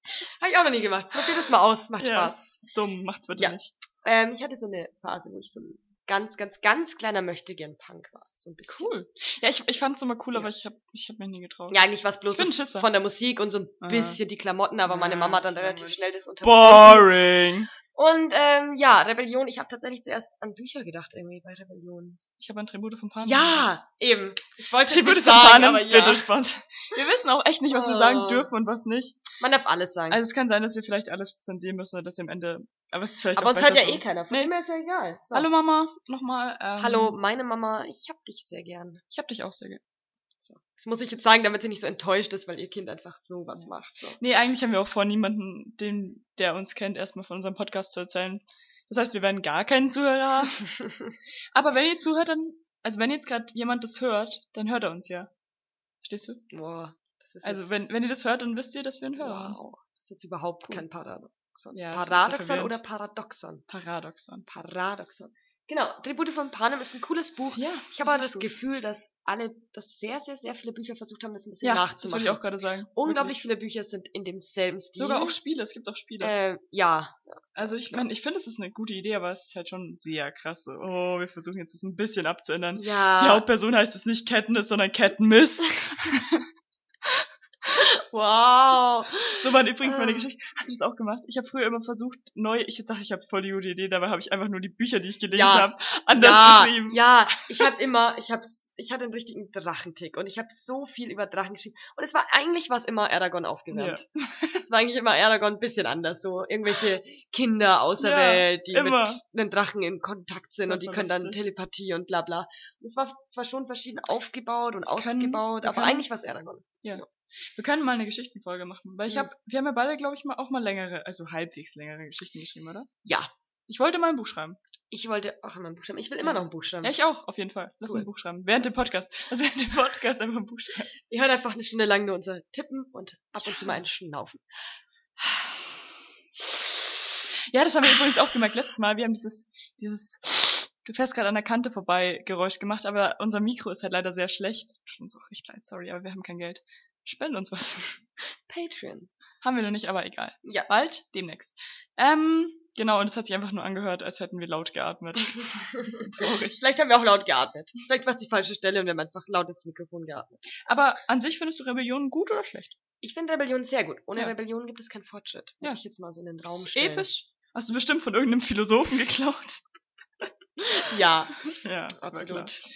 Habe ich auch noch nie gemacht. Probier das mal aus. Macht ja, Spaß. ist dumm. Macht's bitte Ja. nicht. Ähm, ich hatte so eine Phase, wo ich so ein ganz, ganz, ganz kleiner Möchtegern-Punk war. So ein bisschen. Cool. Ja, ich, ich fand's immer cool, Ja. aber ich hab, ich hab mich nie getraut. Ja, eigentlich war es bloß Ich bin ein so Schisser. von der Musik und so ein Ah. bisschen die Klamotten, aber meine Ah, Mama hat dann ist relativ langweilig. schnell das unterbunden. Boring. Und ähm, ja, Rebellion, ich habe tatsächlich zuerst an Bücher gedacht irgendwie bei Rebellion. Ich habe an Tribute von Panem. Ja, eben. Ich wollte es Tribute nicht von sagen, Panem, aber ja. bitte sponsor. Wir wissen auch echt nicht, was wir Oh. sagen dürfen und was nicht. Man darf alles sagen. Also es kann sein, dass wir vielleicht alles zensieren müssen, dass wir am Ende. Aber es ist vielleicht aber auch uns hört ja besser eh keiner. Von Nee. dem her ist ja egal. So. Hallo Mama, nochmal. Ähm, Hallo, meine Mama, ich hab dich sehr gern. Ich hab dich auch sehr gerne. So. Das muss ich jetzt sagen, damit sie nicht so enttäuscht ist, weil ihr Kind einfach sowas Ja. macht. So. Nee, eigentlich haben wir auch vor, niemanden, den, der uns kennt, erstmal von unserem Podcast zu erzählen. Das heißt, wir werden gar keinen Zuhörer haben. Aber wenn ihr zuhört, dann, also wenn jetzt gerade jemand das hört, dann hört er uns ja. Verstehst du? Boah, das ist Also jetzt, wenn, wenn ihr das hört, dann wisst ihr, dass wir einen Hörer haben. wow, das ist jetzt überhaupt Cool. kein Paradoxon. Ja, das ist so Paradoxon verwirrend. oder Paradoxon? Paradoxon. Paradoxon. Genau, Tribute von Panem ist ein cooles Buch. Ja, Ich habe aber ist das gut. Gefühl, dass alle, dass sehr, sehr, sehr viele Bücher versucht haben, das ein bisschen ja, das nachzumachen. wollte ich auch gerade sagen. Unglaublich viele Bücher sind in demselben Wirklich. Stil. Sogar auch Spiele, es gibt auch Spiele. äh, ja, also ich meine, ich finde, es ist eine gute Idee, aber es ist halt schon sehr krass. so, Oh, wir versuchen jetzt das ein bisschen abzuändern. Die ja. Hauptperson heißt es nicht Katniss, sondern Katniss. Wow. So waren übrigens meine Ähm. Geschichten. Hast du das auch gemacht? Ich habe früher immer versucht, neu, ich dachte, ich habe voll die gute Idee, dabei habe ich einfach nur die Bücher, die ich gelesen Ja. habe, anders ja, geschrieben. Ja, ich habe immer, ich hab's, ich hatte einen richtigen Drachentick und ich habe so viel über Drachen geschrieben. Und es war eigentlich was immer Aragorn aufgewärmt. Es war eigentlich immer Aragorn ein bisschen anders. So irgendwelche Kinder außer Ja, Welt, die immer. mit einem Drachen in Kontakt sind Das und die war können dann lustig. Telepathie und bla bla. Und es war zwar schon verschieden aufgebaut und können- ausgebaut, wir aber können- eigentlich was Aragorn. Wir können mal eine Geschichtenfolge machen, weil ich Mhm. habe, wir haben ja beide, glaube ich, mal auch mal längere, also halbwegs längere Geschichten geschrieben, oder? Ja. Ich wollte mal ein Buch schreiben. Ich wollte auch immer ein Buch schreiben. Ich will immer Ja. noch ein Buch schreiben. Ja, ich auch, auf jeden Fall. Lass Cool. ein Buch schreiben. Während dem Podcast. Also während dem Podcast einfach ein Buch schreiben. Ihr hört einfach eine Stunde lang nur unser Tippen und ab und zu mal ein Schnaufen. Ja, das haben wir übrigens auch gemerkt letztes Mal. Wir haben dieses, dieses, du fährst gerade an der Kante vorbei Geräusch gemacht, aber unser Mikro ist halt leider sehr schlecht. Tut uns auch recht leid, sorry, aber wir haben kein Geld. Spend uns was. Patreon. haben wir noch nicht, aber egal. Ja. Bald, demnächst. Ähm, genau, und es hat sich einfach nur angehört, als hätten wir laut geatmet. Traurig. Vielleicht haben wir auch laut geatmet. Vielleicht war es die falsche Stelle und wir haben einfach laut ins Mikrofon geatmet. Aber an sich findest du Rebellion gut oder schlecht? Ich finde Rebellion sehr gut. Ohne Ja. Rebellion gibt es keinen Fortschritt. Ja. Ja. Ich jetzt mal so in den Raum stellen. Episch. Hast du bestimmt von irgendeinem Philosophen geklaut. Ja, ja, war klar. absolut.